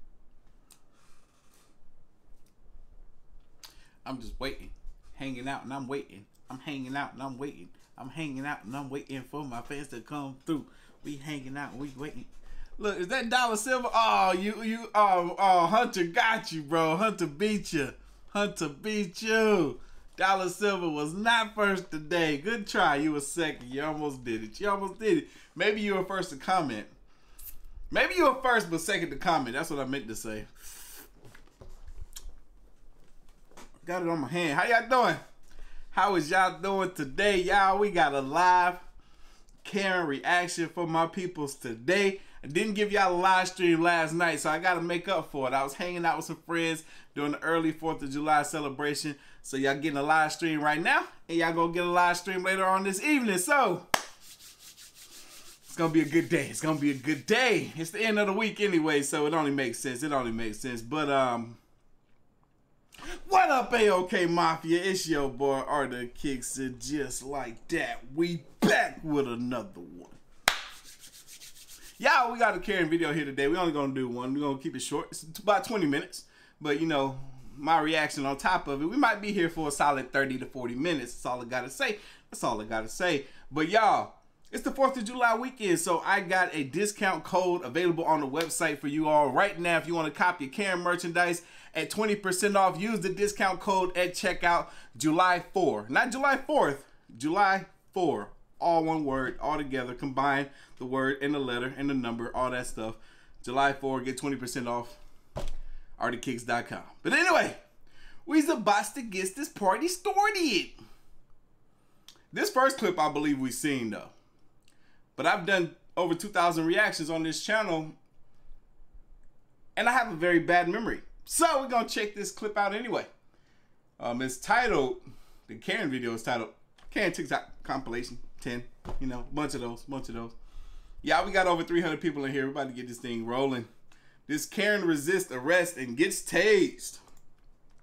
I'm just waiting, hanging out, and I'm waiting. I'm hanging out and I'm waiting. I'm hanging out and I'm waiting for my fans to come through. We hanging out, we waiting. Look, is that Dollar Silver? Oh, you, you, oh, oh, Hunter got you, bro. Hunter beat you. Hunter beat you. Dollar Silver was not first today. Good try. You were second. You almost did it. You almost did it. Maybe you were first to comment. Maybe you were first, but second to comment. That's what I meant to say. Got it on my hand. How y'all doing? How is y'all doing today? Y'all, we got a live Karen reaction for my peoples today. I didn't give y'all a live stream last night, so I got to make up for it. I was hanging out with some friends during the early 4th of July celebration. So y'all getting a live stream right now, and y'all gonna get a live stream later on this evening. So it's gonna be a good day. It's gonna be a good day. It's the end of the week anyway, so it only makes sense. It only makes sense. But um, what up, AOK Mafia? It's your boy Artofkickz it just like that. We back with another one. Y'all, we got a Karen video here today. we only gonna do one. We're gonna keep it short. It's about 20 minutes. But you know, my reaction on top of it, we might be here for a solid 30 to 40 minutes. That's all I gotta say. That's all I gotta say. But y'all, it's the 4th of July weekend, so I got a discount code available on the website for you all right now. If you want to copy Karen merchandise at 20% off, use the discount code at checkout July 4. Not July 4th, July 4. All one word, all together, combine the word and the letter and the number, all that stuff. July 4, get 20% off artofkickz.com. But anyway, we's about to get this party started. This first clip I believe we've seen though. But I've done over 2,000 reactions on this channel, and I have a very bad memory. So we're gonna check this clip out anyway. Um, it's titled, the Karen video is titled Karen TikTok compilation 10. You know, bunch of those, bunch of those. Yeah, we got over 300 people in here. We're about to get this thing rolling. This Karen resists arrest and gets tased.